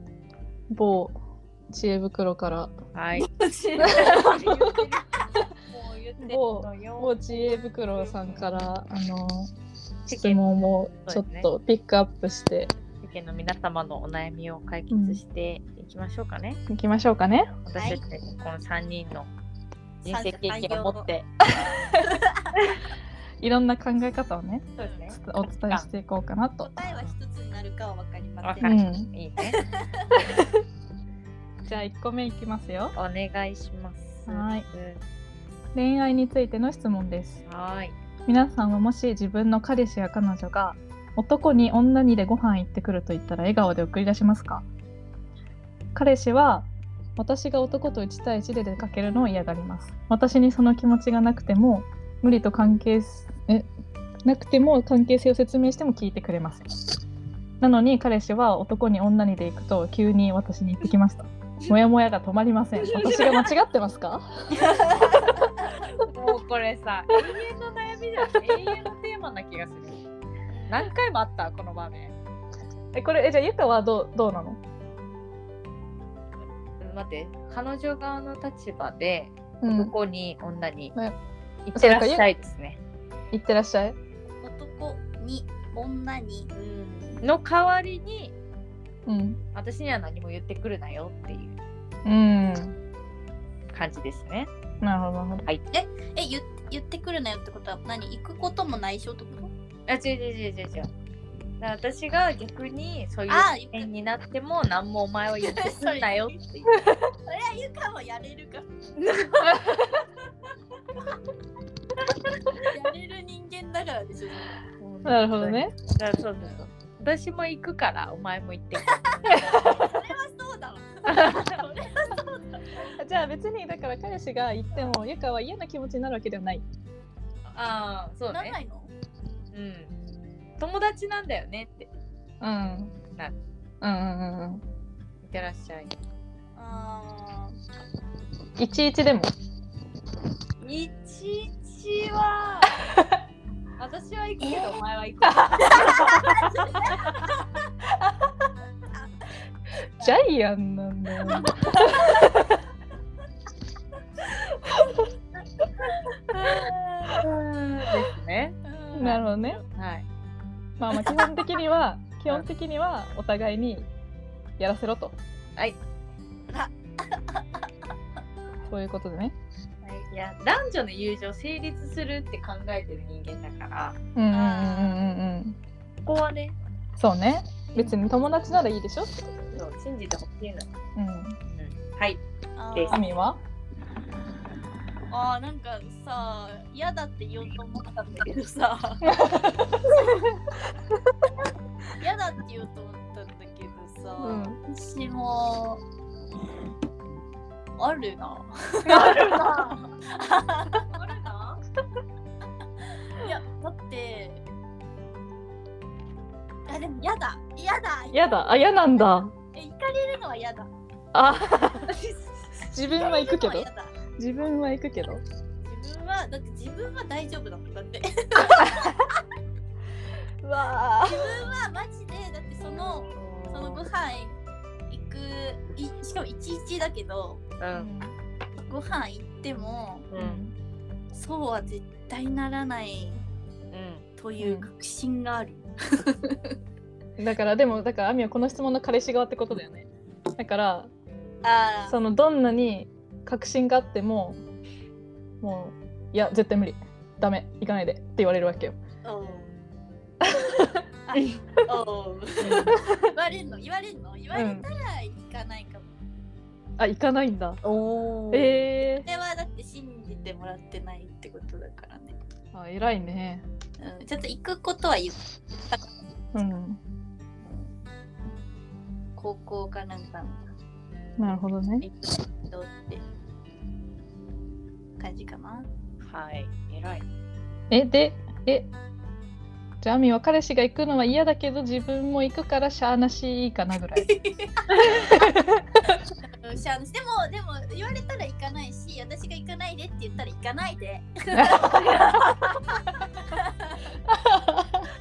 某知恵袋からはい。某某知恵袋さんからあの質問をちょっとピックアップして世間の皆様のお悩みを解決していきましょうかね。いきましょうかね。私たちこの3人の人生経験を持って、いろんな考え方をねそうですねつお伝えしていこうかなと。答えは一つになるかは分かりまわせかん。る、うんいいね。じゃあ1個目いきますよ。お願いします。はい恋愛についての質問です。はい。皆さんはもし自分の彼氏や彼女が男に女にでご飯行ってくると言ったら笑顔で送り出しますか彼氏は私が男と1対1で出かけるのを嫌がります私にその気持ちがなくても無理と関係すえなくても関係性を説明しても聞いてくれませんなのに彼氏は男に女にで行くと急に私に言ってきましたもやもやが止まりませ ん私が間違ってますかもうこれさ、永遠の悩みだし、永遠のテーマな気がする。何回もあった、この場面。えこれえじゃあゆかはどうどうなの、待って、彼女側の立場で、うん、男に女にね行ってらっしゃいですね。行ってらっしゃい男に女に、うん、の代わりに、うん私には何も言ってくるなよっていううん。感じですね。なるほど。なるほどえ言言ってくるなよってことは何行くことも内緒ってことあ、違う違う違う違う違う。だから私が逆にそういうあー視点になっても何もお前は言ってすんなよっていう。それはゆかはやれ るかやれる人間だからで しょ なるほどね。だからそうそうそう。私も行くからお前も行ってくそうだろじゃあ別にだから彼氏が言ってもゆかは嫌な気持ちになるわけではない。 ああ、そうならなね。いのうん。友達なんだよねって。うん。うんうんうんいってらっしゃい。あうん。いちいちでも。いちいち は私は行くけどお前は行く。ジャイアンなんだよ。 ですね。ーなるほどね。はい。まあまあ基本的に は、基本的にはお互いにやらせろと。はい。そういうことでね。いや男女の友情成立するって考えてる人間だからうんうんうんうんうんうん。ここはねそうね。別に友達ならいいでしょ。そう信じてほしいの、うん。うん、はいあですーあみはあーなんかさ嫌だって言おうと思ったんだけどさ嫌だって言おうと思ったんだけどさ、う私もあるなあるなあるないやだってあでも嫌だ嫌だ嫌だ。あ、嫌なんだ。え行かれるのは嫌だあ自分は行くけ行かれどるのは嫌だ自分は行くけど自分はだって自分は大丈夫だもんだってわあまあマジでだってそのそのご飯行くいしかも11だけどうんご飯行ってもううんんそうは絶対ならないうんという確信がある、だからでもだからアミはこの質問の彼氏側ってことだよねだからあそのどんなに確信があってももういや絶対無理ダメ行かないでって言われるわけよ おうあおう言われんの言われんの言われたら行かないかも、あ行かないんだおええそれはだって信じてもらってないってことだからね、ー、あ偉いねうん、ちょっと行くことは言ううん高校かなんかのなるほどね行く人って感じかなはい偉いえでえじゃあアミは彼氏が行くのは嫌だけど自分も行くからしゃあなしいいかなぐらい うんしゃあでもでも言われたら行かないし私が行かないでって言ったら行かないで